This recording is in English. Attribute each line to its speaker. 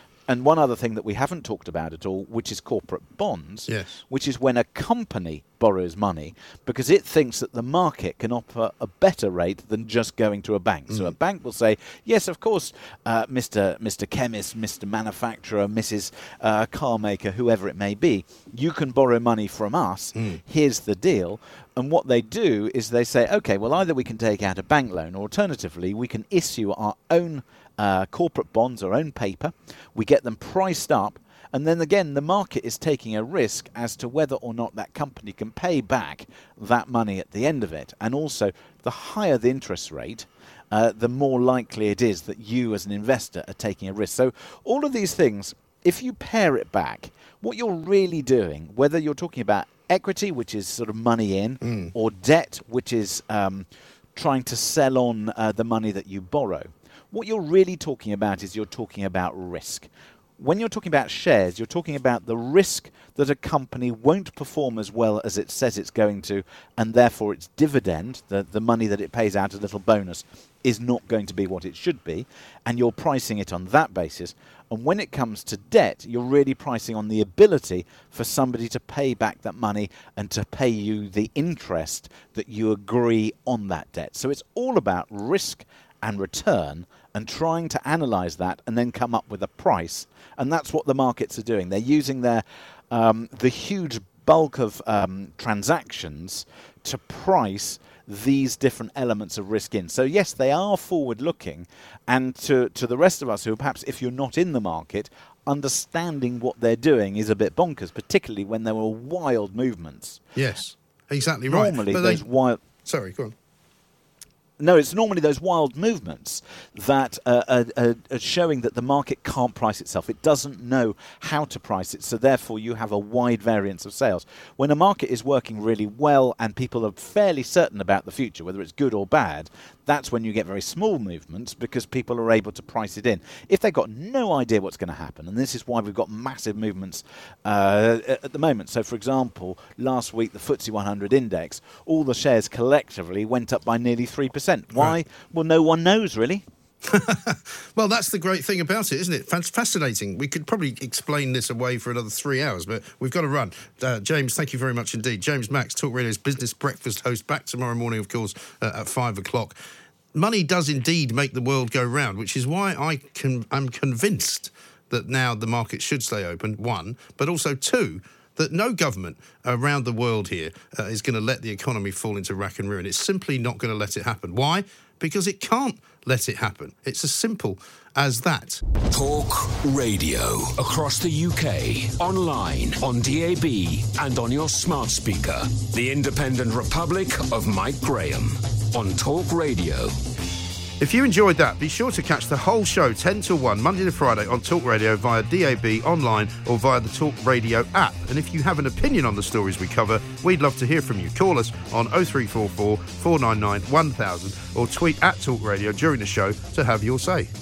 Speaker 1: And one other thing that we haven't talked about at all, which is corporate bonds,
Speaker 2: Yes.
Speaker 1: which is when a company borrows money because it thinks that the market can offer a better rate than just going to a bank. So a bank will say, yes, of course, uh, Mr. Mr. Chemist, Mr. Manufacturer, Mrs. Uh, car maker, whoever it may be, you can borrow money from us. Here's the deal. And what they do is they say, okay, well, either we can take out a bank loan, or alternatively, we can issue our own uh, corporate bonds, our own paper. We get them priced up. And then again, the market is taking a risk as to whether or not that company can pay back that money at the end of it. And also, the higher the interest rate, uh, the more likely it is that you, as an investor, are taking a risk. So, all of these things, if you pare it back, what you're really doing, whether you're talking about equity, which is sort of money in, or debt, which is um, trying to sell on uh, the money that you borrow, what you're really talking about is you're talking about risk. When you're talking about shares, you're talking about the risk that a company won't perform as well as it says it's going to, and therefore its dividend, the, the money that it pays out, a little bonus, is not going to be what it should be, and you're pricing it on that basis. And when it comes to debt, you're really pricing on the ability for somebody to pay back that money and to pay you the interest that you agree on that debt. So it's all about risk and return and trying to analyze that and then come up with a price. And that's what the markets are doing. They're using their um, the huge bulk of um, transactions to price these different elements of risk in. So yes, they are forward looking and to to the rest of us who perhaps if you're not in the market understanding what they're doing is a bit bonkers particularly when there were wild movements.
Speaker 2: Yes, exactly right.
Speaker 1: Normally
Speaker 2: But they-
Speaker 1: wild
Speaker 2: Sorry, go on.
Speaker 1: No, it's normally those wild movements that are, are, are showing that the market can't price itself. It doesn't know how to price it, so therefore you have a wide variance of sales. When a market is working really well and people are fairly certain about the future, whether it's good or bad, that's when you get very small movements because people are able to price it in. If they've got no idea what's going to happen, and this is why we've got massive movements uh, at the moment. So, for example, last week the FTSE 100 index, all the shares collectively went up by nearly 3%. Why?
Speaker 2: Right.
Speaker 1: Well, no one knows really.
Speaker 2: Well, that's the great thing about it, isn't it? Fan- Fascinating. We could probably explain this away for another three hours, but we've got to run. Uh, James, thank you very much indeed. James Max, Talk Radio's business breakfast host, back tomorrow morning, of course, uh, at five o'clock. Money does indeed make the world go round, which is why I can, I'm convinced that now the market should stay open, one, but also two, that no government around the world here uh, is going to let the economy fall into rack and ruin. It's simply not going to let it happen. Why? Because it can't let it happen. It's as simple as that.
Speaker 3: Talk radio across the UK, online, on DAB, and on your smart speaker. The Independent Republic of Mike Graham on Talk Radio.
Speaker 2: If you enjoyed that, be sure to catch the whole show 10 till 1, Monday to Friday on Talk Radio via DAB, online, or via the Talk Radio app. And if you have an opinion on the stories we cover, we'd love to hear from you. Call us on 0344 499 1000 or tweet at Talk Radio during the show to have your say.